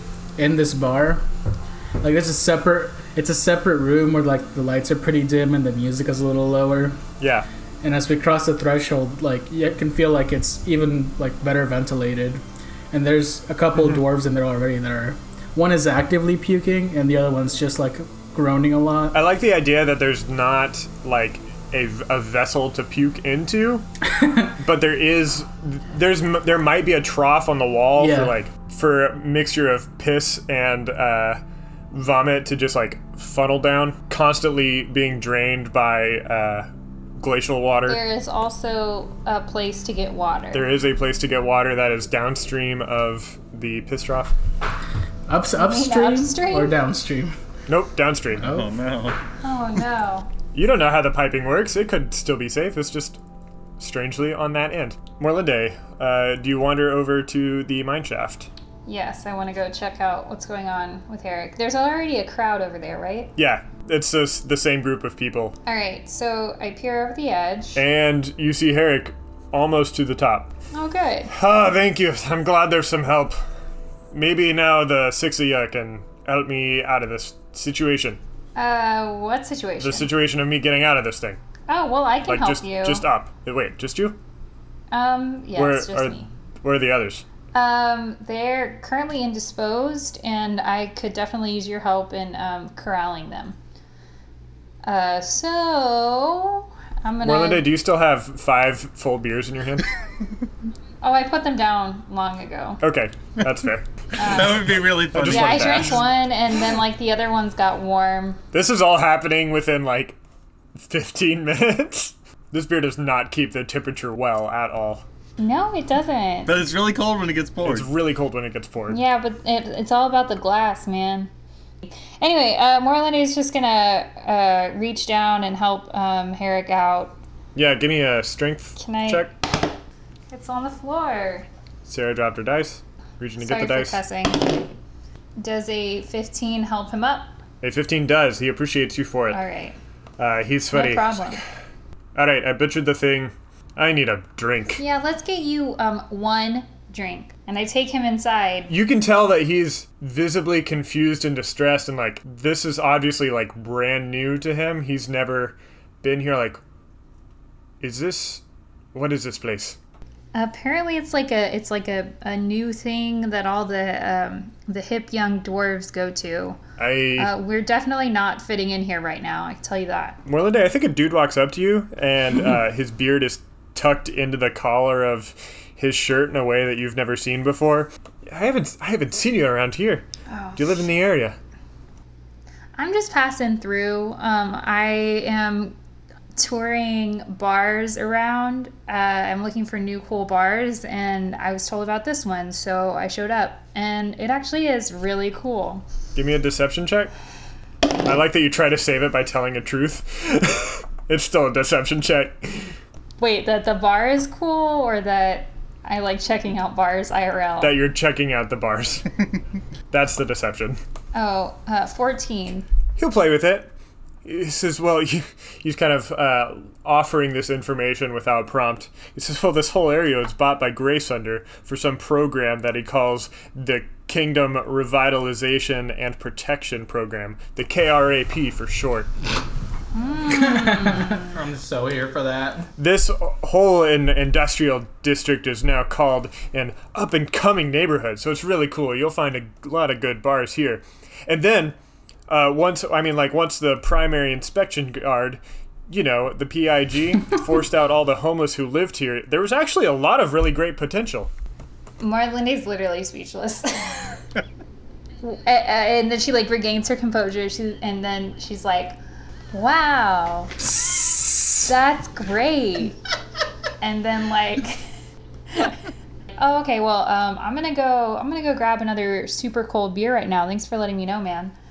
in this bar. Like there's a separate it's a separate room where like the lights are pretty dim and the music is a little lower. Yeah. And as we cross the threshold, like it can feel like it's even like better ventilated. And there's a couple dwarves in there already that are one is actively puking and the other one's just like groaning a lot. I like the idea that there's not like a, a vessel to puke into, but there is there's m- there might be a trough on the wall Yeah. for like for a mixture of piss and uh, vomit to just like funnel down, constantly being drained by uh, glacial water. There is also a place to get water. there is a place to get water that is downstream of the piss trough. Ups, upstream, upstream? or downstream? Nope, downstream. Oh no. Oh no. You don't know how the piping works. It could still be safe. It's just strangely on that end. Morlinde, uh, do you wander over to the mine shaft? Yes, I want to go check out what's going on with Eric. There's already a crowd over there, right? Yeah, it's just the same group of people. All right, so I peer over the edge. And you see Herrick almost to the top. Oh, good. Ah, thank you. I'm glad there's some help. Maybe now the six of you can help me out of this situation. Uh, what situation? The situation of me getting out of this thing. oh, well, I can Like help just you. just up. Uh, Wait, just you? um, yes, Where just are- me. Where are the others? Um, they're currently indisposed, and I could definitely use your help in um, corralling them. Uh, so I'm gonna. Morlinde, do you still have five full beers in your hand? oh, I put them down long ago. Okay, that's fair. that would be really funny. just Yeah, I like drank that. one, and then like the other ones got warm. This is all happening within like 15 minutes. This beer does not keep the temperature well at all. No, it doesn't. But it's really cold when it gets poured. It's really cold when it gets poured. Yeah, but it, it's all about the glass, man. Anyway, uh, Moreland is just gonna uh, reach down and help um, Herrick out Yeah, give me a strength Can I- check. It's on the floor. Sarah dropped her dice. Region to get the Sorry for dice. cussing. Does a 15 help him up? A 15 does. He appreciates you for it. All right. Uh, he's No sweaty. problem. All right, I butchered the thing. I need a drink. Yeah, let's get you um one drink. And I take him inside. You can tell that he's visibly confused and distressed, and like this is obviously like brand new to him. He's never been here. Like, is this what is this place? Apparently it's like a it's like a, a new thing that all the um the hip young dwarves go to. I Uh, we're definitely not fitting in here right now. I can tell you that. Moreland, I think a dude walks up to you, and uh, his beard is tucked into the collar of his shirt in a way that you've never seen before. I haven't, I haven't seen you around here. Do you live in the area? I'm just passing through. Um, I am touring bars around. Uh, I'm looking for new cool bars, and I was told about this one, so I showed up. And it actually is really cool. Give me a deception check. I like that you try to save it by telling a truth. it's still a deception check. Wait, that the bar is cool, or that I like checking out bars IRL? That you're checking out the bars. That's the deception. oh, uh, 14. He'll play with it. He says, well, you, he's kind of uh, offering this information without prompt. He says, well, this whole area was bought by Graysunder for some program that he calls the Kingdom Revitalization and Protection Program, the KRAP for short. I'm so here for that. This whole in, industrial district is now called an up and coming neighborhood, so it's really cool. You'll find a lot of good bars here. And then, uh, once I mean, like once the primary inspection guard, you know, the PIG, forced out all the homeless who lived here, there was actually a lot of really great potential. Marlene is literally speechless. W- a- a- and then she like regains her composure. She and then she's like, "Wow, that's great." and then like, "Oh, okay. Well, um, I'm gonna go. I'm gonna go grab another super cold beer right now. Thanks for letting me know, man."